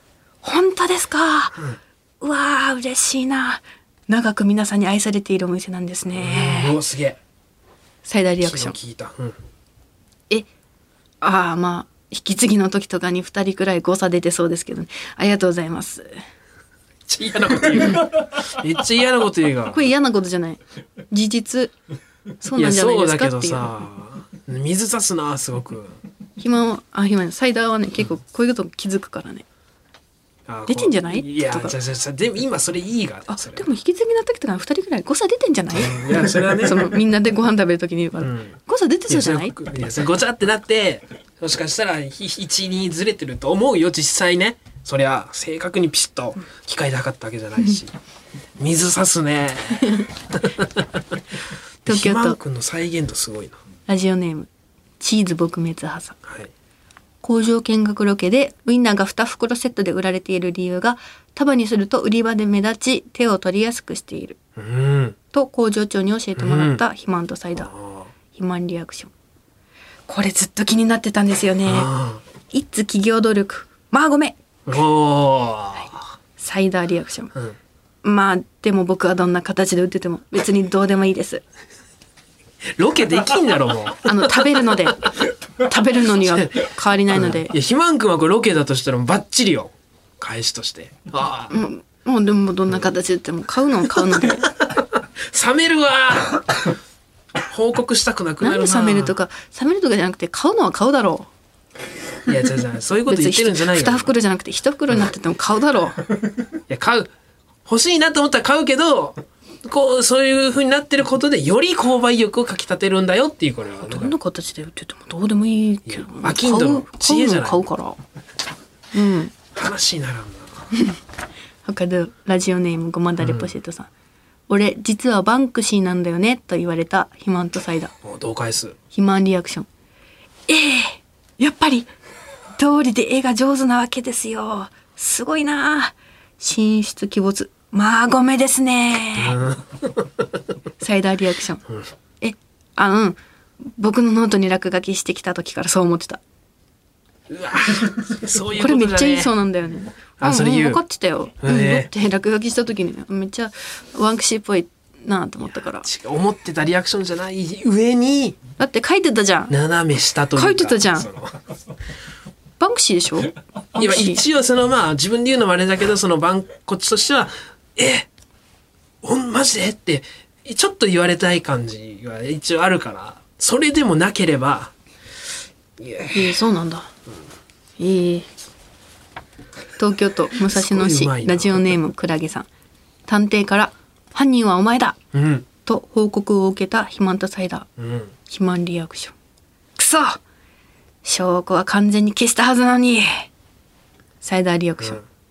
本当ですか、うわあ、嬉しいな。長く皆さんに愛されているお店なんですね。おおすげえ。サイダーリア昨ク日ション。聞いた。うん。え、ああ、まあ、引き継ぎの時とかに2人くらい誤差出てそうですけどね、ありがとうございます。めっちゃ嫌なこと言う。めっちゃ嫌なこと言うがこ。れ嫌なことじゃない。事実、そういなやんじゃないそうでだけすかどっていう。さ、水差すなすごく。暇は、あ、暇はサイダーはね、結構こういうこと気づくからね。あ出てんじゃないこういやとかじゃじゃじゃでも今それいいが。あ、それでも引き継ぎの時とかに2人くらい誤差出てんじゃ ないいやそれはね。そのみんなでご飯食べる時に言うから、うん誤差出てそうじゃないやそれいやそれごちゃってなってもしかしたら12ずれてると思うよ実際ねそりゃ正確にピシッと機械なかったわけじゃないし水差す ね東京都ひまんくんの再現度すごいなラジオネーム、チーズ撲滅派さん。はい工場見学ロケでウインナーが2袋セットで売られている理由が束にすると売り場で目立ち手を取りやすくしているうんと工場長に教えてもらった肥満とサイダー、あ肥満リアクションこれずっと気になってたんですよねあいつ企業努力まあごめんおおサイダーリアクションー、うんまあでも僕はどんな形で売って ても別にどうでもいいですロケできんだろもうあの食べるの で食べるのには変わりないのでいやひまんくんはこれロケだとしたらもうバッチリよ返しとしてああもうでもどんな形で売っても買うのは買 うので冷め るわ報告したくなくななるんなで冷めるとか冷めるとかじゃなくて買うのは買うだろいやじゃじゃそういううこと言ってるんじゃないよ2袋じゃなくて1袋になってても買うだろういや買う欲しいなと思ったら買うけどこうそういう風になってることでより購買意欲をかきたてるんだよっていうこれはどんな形で売っててもどうでもいいいけどや飽きんだろ買知恵う買うじゃなのはい買うからうん話にならんな他でラジオネームごまだれポシェットさん、俺実はバンクシーなんだよねと言われた肥満とサイダーもうどう返す肥満リアクションええやっぱり通りで絵が上手なわけですよすごいなあ神出鬼没まあごめですねサイダーリアクション、えあうん僕のノートに落書きしてきた時からそう思ってたそういうここれとめだっねちゃいいそうなんだよねあんそれ言うん分かってたよ、うんへえだって落書きした時にねめっちゃワンクシーっぽいなと思ったから違う思ってたリアクションじゃない上にだって書いてたじゃん斜め下というか書いてたじゃんそのバンクシーでしょバン今クシー一応そのまあ自分で言うのもあれだけどその番こっちとしてはえほんマジでってちょっと言われたい感じが一応あるからそれでもなければええそうなんだ。ええ東京都武蔵野すごいう市まいなラジオネームクラゲさん。探偵から犯人はお前だうんと報告を受けた肥満とサイダうー。ん肥満リアクション。くそ証拠は完全に消したはずなのに。サイダーリアクション。うんわ